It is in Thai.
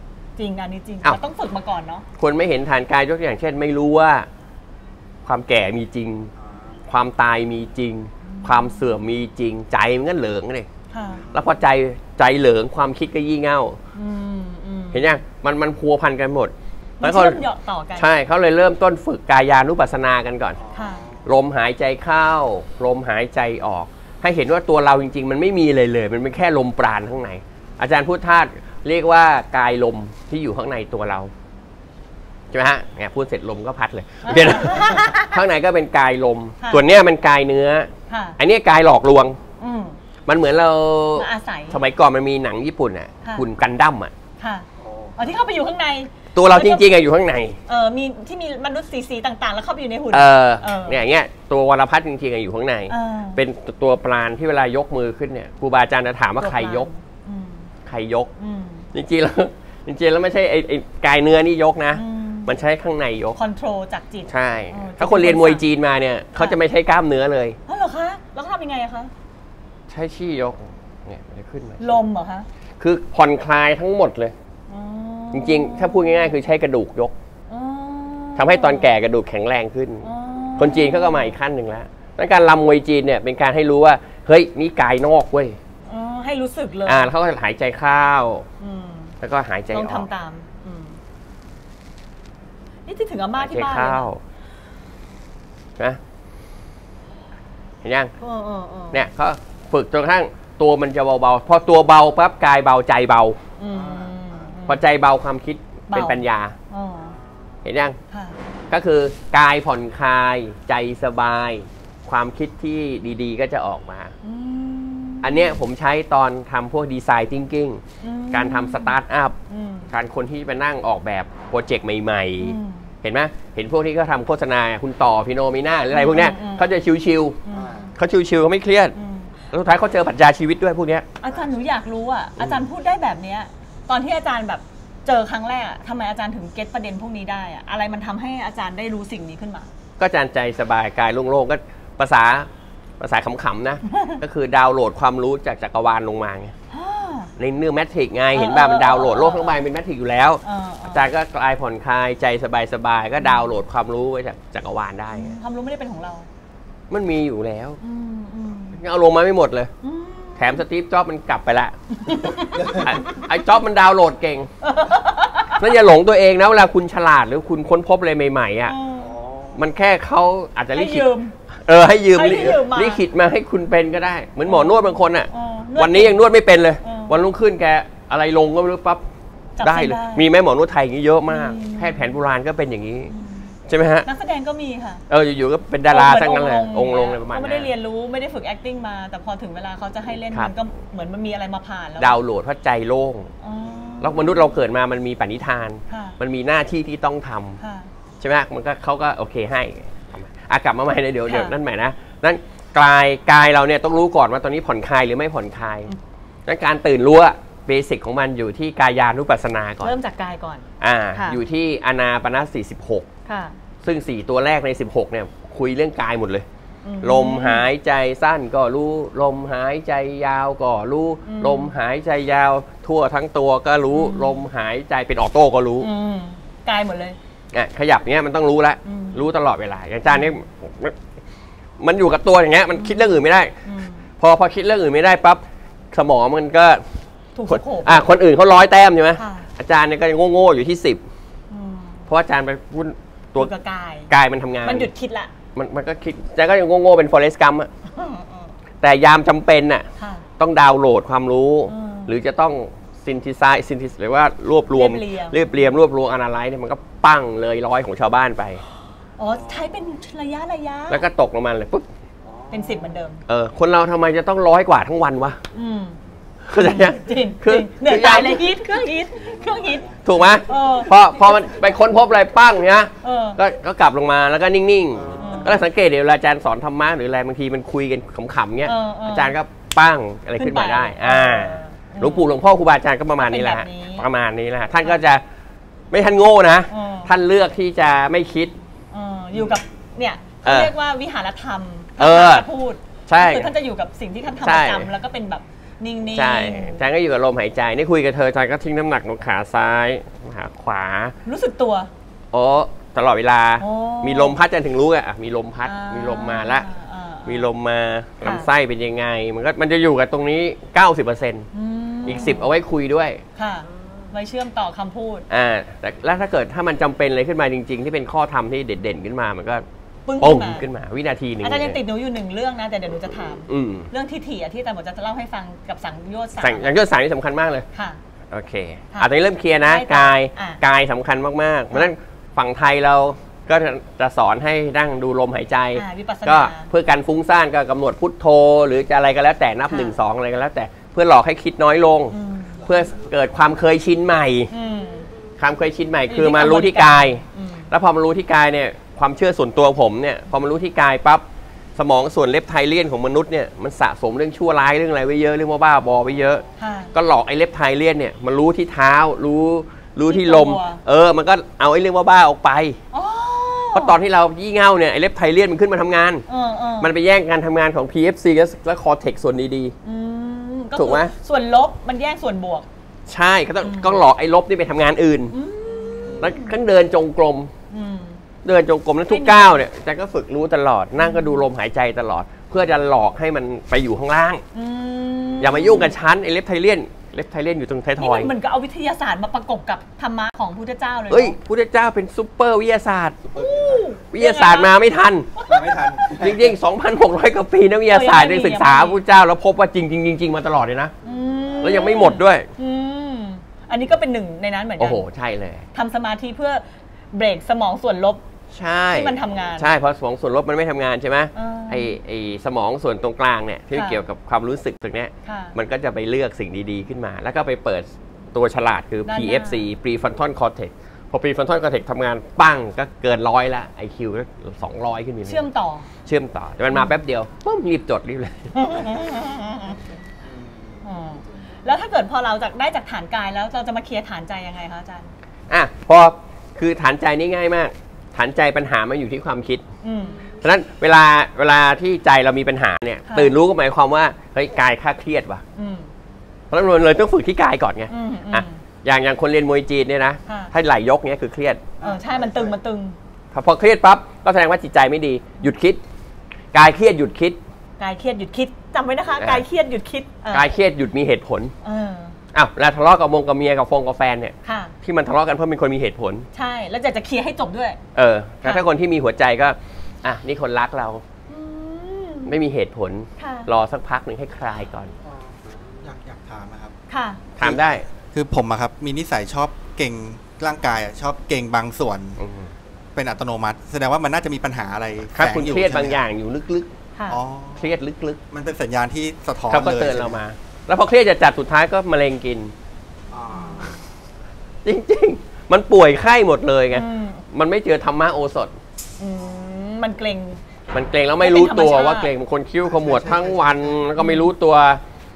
จริงอันนี้จริงอ้าวเราต้องฝึกมาก่อนเนาะคนไม่เห็นฐานกายยกตัวอย่างเช่น ไม่รู้ว่า ความแก่มีจริง ความตายมีจริง ความเสื่อมมีจริง ใจมันก็เหลิงเลยค่ะ แล้วพอใจใจเหลิงความคิดก็ยี่เง่า อืมอืมเห็นยังมันมันพัวพันกันหมดมันเขาเชื่อมเหยาะต่อกันใช่เขาเลยเริ่มต้นฝึกกายานุปัสสนากันก่อน ค่ะ ลมหายใจเข้า ลมหายใจออก ให้เห็นว่าตัวเราจริง ๆ มันไม่มีเลยเลย มันเป็นแค่ลมปราณข้างใน อาจารย์พุทธทาสเรียกว่ากายลมที่อยู่ข้างในตัวเราใช่ไหมฮะเนี่ยพูดเสร็จลมก็พัดเลยเดี๋ยวนะข้างในก็เป็นกายลม ค่ะส่วนเนี้ยมันกายเนื้อ ค่ะ อันนี้กายหลอกลวง อืมมันเหมือนเรามาอาศัย สมัยก่อนมันมีหนังญี่ปุ่นอะค่ะ หุ่นกันดั้มอะ ค่ะอ๋อที่เข้าไปอยู่ข้างใน ตัวเราจริงๆอะอยู่ข้างใน เออมีที่มีมนุษย์สีสีต่างๆ แล้วเข้าไปอยู่ในหุ่น เออเออเนี่ยอย่างเงี้ยตัววรพัฒน์จริงๆอะอยู่ข้างใน เออ เป็นตัวปราณที่เวลายกมือขึ้นเนี่ยครูบาอาจารย์จะถามว่าใครยก อืมใครยก อืม จริงๆแล้วจริงๆแล้วไม่ใช่ไอ้ไอ้กายเนื้อนี่ยกนะ อืม มันใช้ข้างในยก คอนโทรลจากจิต ใช่เออถ้าคนเรียนมวยจีนมาเนี่ยเขาจะไม่ใช้กล้ามเนื้อเลยอ๋อเหรอคะ แล้วเขาทำยังไงอะคะ ใช้ชี้ยกเนี่ยมันจะขึ้นมาลมเหรอคะ คือผ่อนคลายทั้งหมดเลยอ๋อ จริงๆ ถ้าพูดง่ายๆ คือใช้กระดูกยกอ๋อทำให้ตอนแก่กระดูกแข็งแรงขึ้นอ๋อคนจีนเขาก็มาอีกขั้นหนึ่งแล้วดังการลำมวยจีนเนี่ยเป็นการให้รู้ว่าเฮ้ยนี่กายนอกเว้ยอ๋อให้รู้สึกเลย อ่าแล้วเขาก็หายใจเข้าอืมแล้วก็หายใจต้องออกทำตามอืมนี่ที่ถึงอาม่าหายที่ใจบ้านเลยเข้านะนะเห็นยังเออเออออเนี่ยเขาฝึกจนกระทั่งตัวมันจะเบาๆ พอตัวเบาปั๊บกายเบาใจเบาอืม พอใจเบาความคิดเป็นเบาปัญญาอ๋อเห็นยังค่ะก็คือกายผ่อนคลายใจสบาย ความคิดที่ดีๆ ก็จะออกมาอืมอันเนี้ยผมใช้ตอนทำพวกดีไซน์ทิงกิ้งอืมการทำสตาร์ทอัพอืมการคนที่ไปนั่งออกแบบโปรเจกต์ใหม่อืมๆเห็นไหมเห็นพวกที่เขาทำโฆษณาคุณต่อพิโนมิน่าหรืออะไรพวกเนี้ยอืมอืมเขาจะชิวอืมๆเขาชิวๆเขาไม่เครียดอืมแล้วสุดท้ายเขาเจอปรัชญาชีวิตด้วยพวกเนี้ยอาจารย์หนูอยากรู้อะอาจารย์พูดได้แบบเนี้ย ตอนที่อาจารย์แบบเจอครั้งแรกอะทำไมอาจารย์ถึงเก็ตประเด็นพวกนี้ได้อะอะไรมันทำให้อาจารย์ได้รู้สิ่งนี้ขึ้นมา ก็จานใจสบายกายโล่งๆก็ภาษาภาษาขำๆนะ ก็คือดาวน์โหลดความรู้จากจักรวาลลงมาไงในเนื้อแมทริกไงเห็นป่ะมันดาวน์โหลดโลกทั้งใบเป็นแมทริกอยู่แล้ว เออเอออาจารย์ก็กลายผ่อนคลายใจสบายๆก็ดาวน์โหลดความรู้ไว้จากจักรวาลได้ไงความรู้ไม่ได้เป็นของเรา มันมีอยู่แล้วอืมอืมยังเอาลงมาไม่หมดเลย อืม แถมสตีฟจ็อบมันกลับไปละไอ้ไอ้จ็อบมันดาวน์โหลดเก่งนั่นอย่าหลงตัวเองนะเวลาคุณฉลาดหรือคุณค้นพบอะไรใหม่ๆอะเออมันแค่เขาอาจจะลิให้ขิตยืมเออให้ยืมให้ยืมมาลิขิตมาให้คุณเป็นก็ได้ เหมือนหมอนวดบางคนอะเออนวดวันนี้ยังนวดไม่เป็นเลยเออวันรุ่งขึ้นแกอะไรลงก็ไม่รู้ปั๊บจับได้เส้นเลยได้มีแม่หมอนวดไทยอย่างนี้เยอะมากอืมแพทย์แผนโบราณก็เป็นอย่างนี้ ใช่ไหมฮะ นักแสดงก็มีค่ะเอออยู่ๆก็เป็นดาราทั้งนั้นเลยหองมืค์ลงอเลยประมาณก็นั้ไม่ได้นเรียนรู้ไม่ได้ฝึก acting มา แต่พอถึงเวลาเขาจะให้เล่นครับ มันก็เหมือนมันมีอะไรมาผ่านแล้วดาวน์โหลดเพราะใจโล่งอ๋อ แล้วมนุษย์เราเกิดมามันมีปณิธาน ค่ะ มันมีหน้าที่ที่ต้องทำค่ะ ใช่ไหมมันก็เขาก็โอเคให้อากลับมาใหม่เลยเดี๋ยวค่ะเดี๋ยวนั่นใหม่นะนั่นกายกายเราเนี่ยต้องรู้ก่อนว่าตอนนี้ผ่อนคลายหรือไม่ผ่อนคลายนั่นการตื่นรู้ เบสิกของมันอยู่ที่กายานุปัสสนาก่อน เริ่มจากกายก่อนอ่าค่ะอยู่ที่อนาปนาส46ค่ะซึ่ง 4 ตัวแรกใน 16เนี่ยคุยเรื่องกายหมดเลยอืมลมหายใจสั้นก็รู้ ลมหายใจยาวก็รู้อืมลมหายใจยาว ทั่วทั้งตัวก็รู้อืมลมหายใจเป็นออโต้ก็รู้อืมกายหมดเลยอะขยับเนี้ยมันต้องรู้แล้วอืมรู้ตลอดเวลาอย่างอาจารย์นี่มันอยู่กับตัวอย่างเงี้ยมันคิดเรื่องอื่นไม่ได้อืมพอพอคิดเรื่องอื่นไม่ได้ปั๊บสมองมันก็ ถูกคนโขกอะคนอื่นเขาร้อยแต้มใช่ไหมค่ะ อาจารย์เนี่ยก็ยังโง่ๆอยู่ที่สิบอืมเพราะว่าอาจารย์ไปพูดตัวอยู่กับกาย กายมันทำงานมันหยุดคิดละมันมันก็คิดอาจารย์ก็ยังโง่ๆเป็นฟอเรสต์กัมอะอืมอืมแต่ยามจำเป็นน่ะค่ะ ต้องดาวน์โหลดความรู้ อืมหรือจะต้องซินทิไซซินทิหรือว่ารวบรวมเรียบเรียงเรียบเรียมรวบรวมอนาไลซ์เนี่ยมันก็ปั้งเลยร้อยของชาวบ้านไป อ๋อใช้เป็นระยะระยะ แล้วก็ตกลงมาเลยปุ๊บเป็นสิบเหมือนเดิม เออคนเราทำไมจะต้องร้อยกว่าทั้งวันวะ อืม เข้าใจยังจริงคือจริงเหนื่อยคืตายยามเลยฮิตเครื่องฮิตเครื่องฮิตถูกไหมเออพอพอมันไปค้นพบอะไรปั้งเนี่ยเออก็ก็กลับลงมาแล้วก็นิ่งอๆแล้วสังเกตเดี๋ยวเวลาอาจารย์สอนธรรมะหรืออะไรบางทีมันคุยกันขำๆเงี้ยเออเออออาจารย์ก็ปั้งอะไรขึ้นมาได้ อ่าเออหลวงปู่หลวงพ่อครูบาอาจารย์ก็ประมาณนี้แหละฮะเป็นแบบนี้ประมาณนี้แหละฮะท่านก็จะไม่ท่านโง่นะเออท่านเลือกที่จะไม่คิดเอออยู่กับเนี่ยเออเรียกว่าวิหารธรรมเออพระพูดใใช่คือท่านจะอยู่กับสิ่งที่ท่านทำใช่ประจำแล้วก็เป็นแบบ นิ่งๆ ใช่อาจารย์ก็อยู่กับลมหายใจ นี่คุยกับเธออาจารย์ก็ทิ้งน้ำหนักลงขาซ้ายหาขวา รู้สึกตัว โอ้ตลอดเวลาโอ้มีลมพัดจนถึงรู้อะอะ มีลมพัดอ่มีลมมาละอ่ามีลมมาค่ะลำไส้เป็นยังไง มันก็มันจะอยู่กับตรงนี้ 90%มอีก 10 เอาไว้คุยด้วย ค่ะไว้เชื่อมต่อคำพูด อ่าแต่แล้วถ้าเกิดถ้ามันจำเป็นเลยขึ้นมาจริง ๆ ที่เป็นข้อธรรมที่เด่นๆขึ้นมา มันก็ ปึ้งปุ้งขึ้ขึ้นนมามา วินาทีหนึ่งอาจารย์ยังติดหนูอยู่หนึ่งเรื่องนะ แต่เดี๋ยวหนูจะถามอืมเรื่องที่ถี่อะที่อาจารย์บอกจะเล่าให้ฟังกับสังโยชน์สาสั่งมอย่างที่สายนี่สำคัญมากเลยค่ะโอเคค่ะอาตอนนี้เริ่มเคลียร์นะได้ค่ะกายอะกายสำคัญมากๆเพราะฉะนั้นฝั่งไทยเราก็จะจะสอนให้นั่งดูลมหายใจอ่าวิปัสสก็นาเพื่อการฟุ้งซ่านก็กำหนดพุทโธ หรือจะอะไรก็แล้วแต่นับค่ะหนึ่งสองอะไรก็แล้วแต่เพื่อหลอกให้คิดน้อยลงอืมเพื่อเกิดความเคยชินใหม่อืมความเคยชินใหม่อยู่คือที่มารู้ที่กระบวนการกายอืมแล้วพอมารู้ที่กายเนี่ย ความเชื่อส่วนตัวผมเนี่ยพอมารู้ที่กายปั๊บสมองส่วนเล็บไทเลียนของมนุษย์เนี่ยมันสะสมเรื่องชั่วร้ายเรื่องอะไรไว้เยอะเรื่องบ้าๆบอไว้เยอะค่ะก็หลอกไอ้เล็บไทเลียนเนี่ยมารู้ที่เท้ารู้รู้ที่ที่ลมตัวเออ มันก็เอาไอ้เรื่องบ้าๆออกไปอ๋อเพราะตอนที่เรายี่เง่าเนี่ยไอ้เล็บไทเลียนมันขึ้นมาทำงานเออเออมันไปแย่งการทำงานของ PFC และและคอเทคส่วนดีอืมก็ถูกไหมคือส่วนลบมันแย่งส่วนบวกๆใช่ก็ต้องก็หลอกไอ้ลบนี่ไปทำงานอื่นอืมแล้วก็เดินจงกรมอืม เดินจงกรมแล้วทุกก้าวเนี่ยแจ็คก็ฝึกรู้ตลอด นั่งก็ดูลมหายใจตลอด เพื่อจะหลอกให้มันไปอยู่ข้างล่างอืมอย่ามายุ่งกับฉันไอ้เล็บไทเลียนเล็บไทเลียนอยู่ตรงไทยทนี่อยมันเหมือนกับเอาวิทยาศาสตร์มาประกบกับธรรมะของพุทธเจ้าเลยเฮ้ยนอะพุทธเจ้าเป็นซุปเปอร์วิทยาศาสตร์อู้วิทยาศาสตร์มาไม่ทันมาไม่ทันจริงๆ 2,600กว่าปีนักวิทยาศาสตร์เออได้ยังไม่มีศึกษายังไม่มีพุทธเจ้าแล้วพบว่าจริงๆจริงๆมาตลอดเลยนะอืแล้วยังไม่หมดด้วยอืมอันนี้ก็เป็นหนึ่งในนั้นเหมือนกัโอ้โหใช่เลยทำสมาธิเพื่อเบรกสมองส่วนลบ ใช่ที่มันทำงาน ใช่เพราะสมองส่วนลบมันไม่ทำงานใช่ไหมเออไอไอสมองส่วนตรงกลางเนี่ยที่ค่ะ เกี่ยวกับความรู้สึกตรงเนี้ยค่ะ มันก็จะไปเลือกสิ่งดีๆขึ้นมา แล้วก็ไปเปิดตัวฉลาดคือ ด้านหน้า PFC prefrontal cortex พอ prefrontal cortex ทำงานปั้งก็เกินร้อยละ IQ ก็200 ขึ้นไปลยเชื่อมต่อ เชื่อมต่อแต่มันมาแป๊บเดียวปุ๊บรีบจดรีบเลย อืมแล้วถ้าเกิดพอเราจากได้จากฐานกายแล้วเราจะมาเคลียร์ฐานใจยังไงคะอาจารย์ อะพอคือฐานใจนี่ง่ายมาก ฐานใจปัญหามันอยู่ที่ความคิดอืมฉะนั้นเวลาเวลาที่ใจเรามีปัญหาเนี่ยค่ะตื่นรู้ก็หมายความว่าเฮ้ยกายค่าเครียดว่ะอืมเพราะฉะนั้นเราเลยต้องฝึกที่กายก่อนไงอืมอืมอะอย่างอย่างคนเรียนมวยจีนเนี่ยนะค่ะถ้าไหลยกเนี่ยคือเครียดเออใช่มันตึงมันตึงพอพอเครียดปั๊บก็แสดงว่าจิตใจไม่ดีหยุดคิด กายเครียดหยุดคิด กายเครียดหยุดคิดจำไว้นะคะเออกายเครียดหยุดคิดเออกายเครียดหยุดมีเหตุผลเอออ้าวเวลาทะเลาะกับมงกับเมียกับฟงกับแฟนเนี่ยค่ะ ที่มันทะเลาะกันเพราะเป็นคนมีเหตุผล ใช่ แล้วจะจะเคลียร์ให้จบด้วย เออแต่ถ้าคนที่มีหัวใจก็อะนี่คนรักเรา อืม ไม่มีเหตุผล ค่ะ รอสักพักหนึ่งให้คลายก่อน อยากอยากถามนะครับ ค่ะ ถามได้คือผมอะครับ มีนิสัยชอบเก่งร่างกายอะชอบเก่งบางส่วนอืมเป็นอัตโนมัติ แสดงว่ามันน่าจะมีปัญหาอะไรถ้าแฝคุณอยู่เครียดใช่ไหมบางอย่างอยู่ลึกค่ะอ๋อๆเครียดลึกมันเป็นสัญญาณที่สะท้อๆนเขาก็ลยเตือนเราใช่ไหมา แล้วพอเครียดจะจัดสุดท้ายก็มะเร็งกินอ๋อจริง ๆ มันป่วยไข้หมดเลยไง อืม มันไม่เจอธรรมะโอสถ อืมมันเกรง มันเกรงแล้วไม่รู้ตัวมันเป็นธรรมชาติ ว่าเกรงบางคนคิ้วขมวดทั้งวันแล้วก็ไม่รู้ตัว